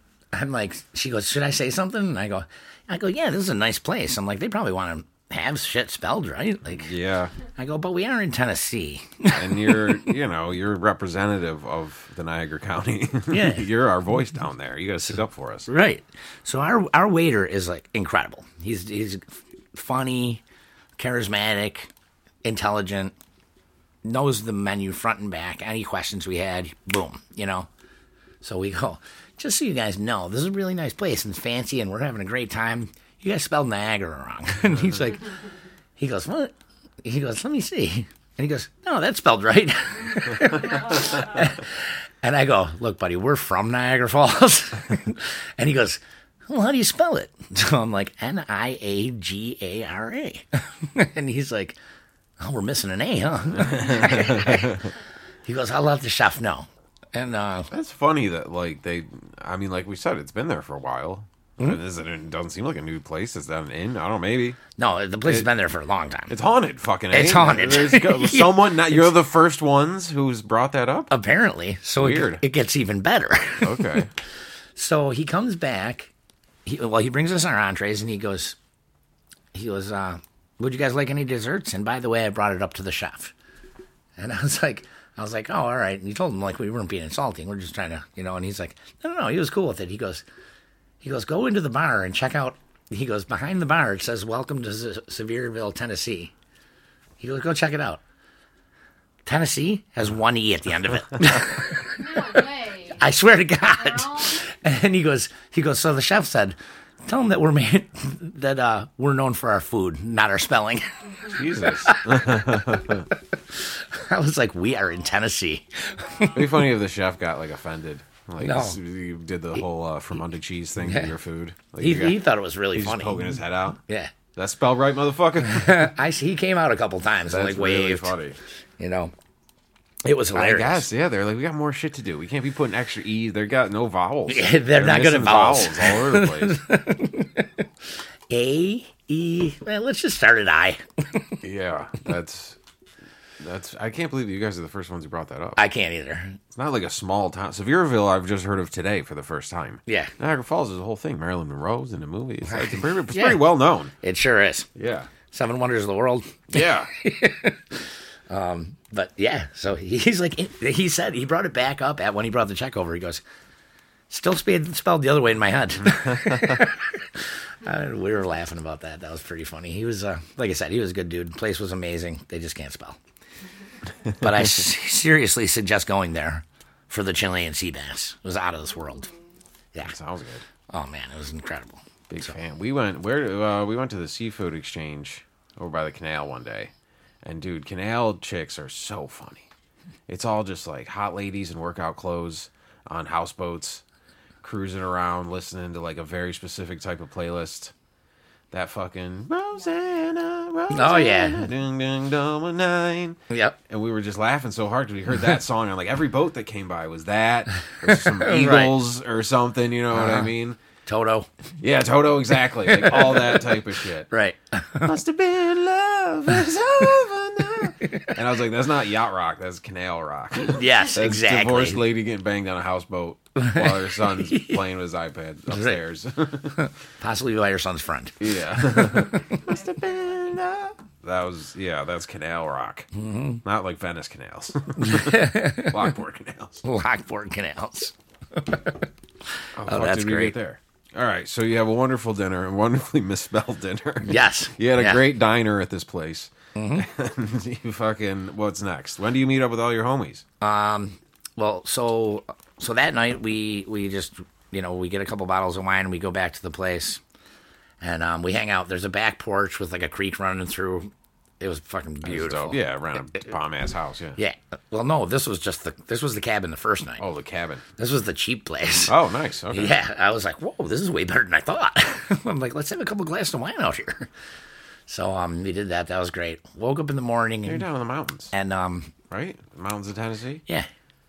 I'm like, she goes, Should I say something? And I go, I go, Yeah, this is a nice place. I'm like, they probably want to have shit spelled right. Like yeah. I go, but we are in Tennessee. And you're, you know, you're representative of the Niagara County. Yeah. you're our voice down there. You got to sit up for us. Right. So our our waiter is like incredible. He's he's funny, charismatic, intelligent, knows the menu front and back. Any questions we had, boom, you know. So we go, just so you guys know, this is a really nice place and it's fancy and we're having a great time. You guys spelled Niagara wrong. and he's like, he goes, what? He goes, let me see. And he goes, no, that's spelled right. and I go, look, buddy, we're from Niagara Falls. and he goes, well, how do you spell it? So I'm like, N I A G A R A. And he's like, oh, we're missing an A, huh? he goes, I'll let the chef know. And uh, That's funny that like they. I mean, like we said, it's been there for a while. Mm-hmm. Is it, it doesn't seem like a new place. Is that an inn? I don't know. Maybe no, the place has been there for a long time. it's haunted. Fucking. It's inn. haunted. There's go- Someone. Not, you're the first ones who's brought that Oh. up. apparently. So it- Weird. It, gets even better. Okay. so he comes back. He, well, he brings us our entrees and he goes, he goes, uh, would you guys like any desserts? And by the way, I brought it up to the chef. And I was like, I was like, oh, all right. And he told him like we weren't being insulting. We're just trying to, you know. And he's like, no, no, no. He was cool with it. He goes, he goes, go into the bar and check out. He goes behind the bar. It says, "Welcome to Se- Sevierville, Tennessee." He goes, go check it out. Tennessee has one e at the end of it. No way. I swear to God. Girl. And he goes, he goes. So the chef said, "Tell him that we're made, that uh, we're known for our food, not our spelling." Jesus. I was like, "We are in Tennessee." It'd be funny if the chef got like offended. Like No. s- you did the whole uh, from under cheese thing to your food. Like, He, you got- he thought it was really he's just funny. poking his head out. Yeah, That spell right, motherfucker. I see. He came out a couple times That's and like really waved. funny. You know, it was I hilarious. guess yeah. They're like, we got more shit to do. We can't be putting extra e. They got no vowels. Yeah, they're not good at missing vowels. all over the place. A E. Well, let's just start at I. yeah, that's that's. I can't believe you guys are the first ones who brought that up. I can't either. It's not like a small town. Sevierville, I've just heard of today for the first time. Yeah. Niagara Falls is a whole thing. Marilyn Monroe's in the movie. It's, it's pretty, it's Yeah. pretty well known. It sure is. Yeah, Seven wonders of the world. yeah. But yeah, so he's like, he said he brought it back up at when he brought the check over. He goes, still spe- spelled the other way in my head. Uh, we were laughing about that. That was pretty funny. He was, uh, like I said, he was a good dude. Place was amazing. They just can't spell. But I s- seriously suggest going there for the Chilean sea bass. It was out of this world. Yeah. Sounds good. Oh man, it was incredible. Big fan. We went where uh, we went to the seafood exchange over by the canal one day, and dude, canal chicks are so funny. It's all just like hot ladies in workout clothes on houseboats, cruising around, listening to like a very specific type of playlist. That fucking Rosanna, Rosanna, yeah. ding ding dong nine. Yep. And we were just laughing so hard because we heard that song on like every boat that came by was that or some Eagles or something. You know what I mean? Toto. Yeah, Toto, exactly. Like all that type of shit. Right. Must have been love is over now. And I was like, that's not yacht rock, that's canal rock. That's Yes, a exactly. divorced lady getting banged on a houseboat while her son's playing with his iPad upstairs. Possibly by your son's friend. yeah. Must have been love. Mm-hmm. That was, yeah, that's canal rock. Not like Venice canals, Lockport canals. Lockport canals. Oh, fuck, that's did we get great. there? All right, so you have a wonderful dinner, a wonderfully misspelled dinner. Yes. You had a Yeah. Mm-hmm. great diner at this place. you fucking what's next? When do you meet up with all your homies? Well, so so that night we we just you know we get a couple bottles of wine and we go back to the place, and um, we hang out. There's a back porch with like a creek running through. It was fucking beautiful. So, yeah, around a bomb ass house. Yeah. Oh. Yeah. Well, no, this was just the this was the cabin the first night. Oh, the cabin. This was the cheap place. Oh, nice. Okay. Yeah, I was like, whoa, this is way better than I thought. I'm like, let's have a couple glasses of wine out here. So um, we did that. That was great. Woke up in the morning You're and, down in the mounds, and um, right? Mountains of Tennessee. yeah,